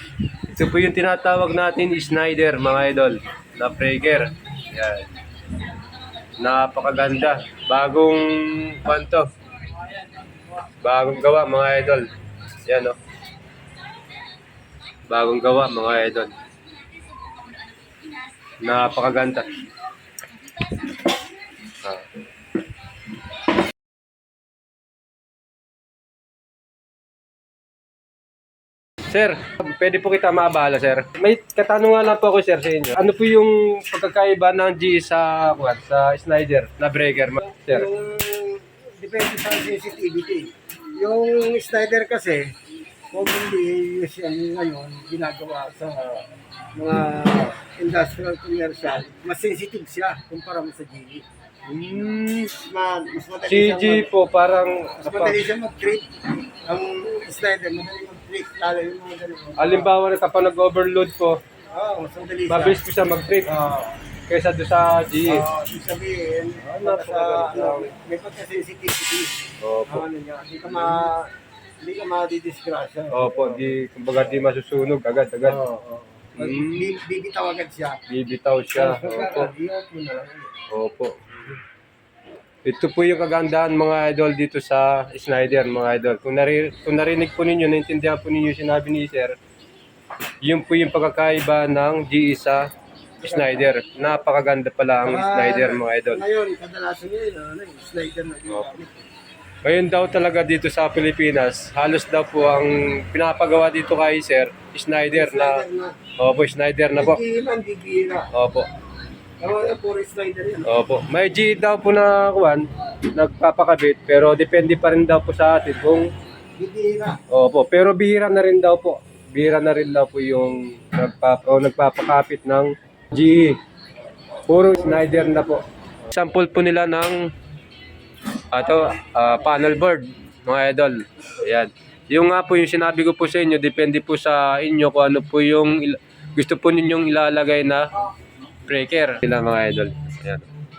Ito po yung tinatawag natin Schneider, mga idol. Na Prager. Yan. Napakaganda. Bagong kwanto. Bagong gawa, mga idol. Yan, no? Bagong gawa, mga idol. Napakaganda. Sir, pwede po kita maabala, sir. May katanungan lang po ako, sir, sa inyo. Ano po yung pagkakaiba ng G sa, what, sa Snyder na breaker, ma- sir? Yung depende sa sensitivity. Yung Snyder kasi, commonly use yan ngayon, ginagawa sa mga industrial commercial. Mas sensitive siya kumpara mo sa GE. Hmm, Mas, mas madali CG siyang mag- po, parang, mas madali siyang mag-treat. Ang Snyder, madali mag-treat. Lalo yung mga ganun. halimbawa na kapag nag-overload po, Oo, mas madali siya. mabilis po siya mag-trip Oo. kaysa doon sa GE. Oo, ibig sabihin, Ah, para sa, ano, may pagka-sensitivity. Opo. Ano niya, hindi ka ma hindi ka ma-disgrasya. Opo, di, kumbaga di masusunog agad-agad. Oo. Mm. Bi- Bibitaw agad siya. Bibitaw siya. Opo. Opo. Opo. Ito po yung kagandahan mga idol dito sa Snyder mga idol. Kung, nari, kung narinig po ninyo, naintindihan po ninyo sinabi ni Sir, yun po yung pagkakaiba ng GE sa Snyder. Napakaganda pala ang Snyder mga idol. Ngayon, kadalasan yun, ano, yung slider na ginagamit. Ngayon daw talaga dito sa Pilipinas, halos daw po ang pinapagawa dito kay Sir, Snyder na, opo, Snyder na po. Hindi bihira. Opo. Na, puro slider yan. Opo. May G daw po na kuwan, nagpapakabit, pero depende pa rin daw po sa atin kung Bibihira. Opo, pero bihira na rin daw po. Bihira na rin daw po yung nagpap o nagpapakapit ng GE. Puro Snyder na po. Sample po nila ng ato ah, panel board, mga idol. Ayan. Yung nga po yung sinabi ko po sa inyo, depende po sa inyo kung ano po yung gusto po ninyong ilalagay na breaker. Sila mga idol. Ayan.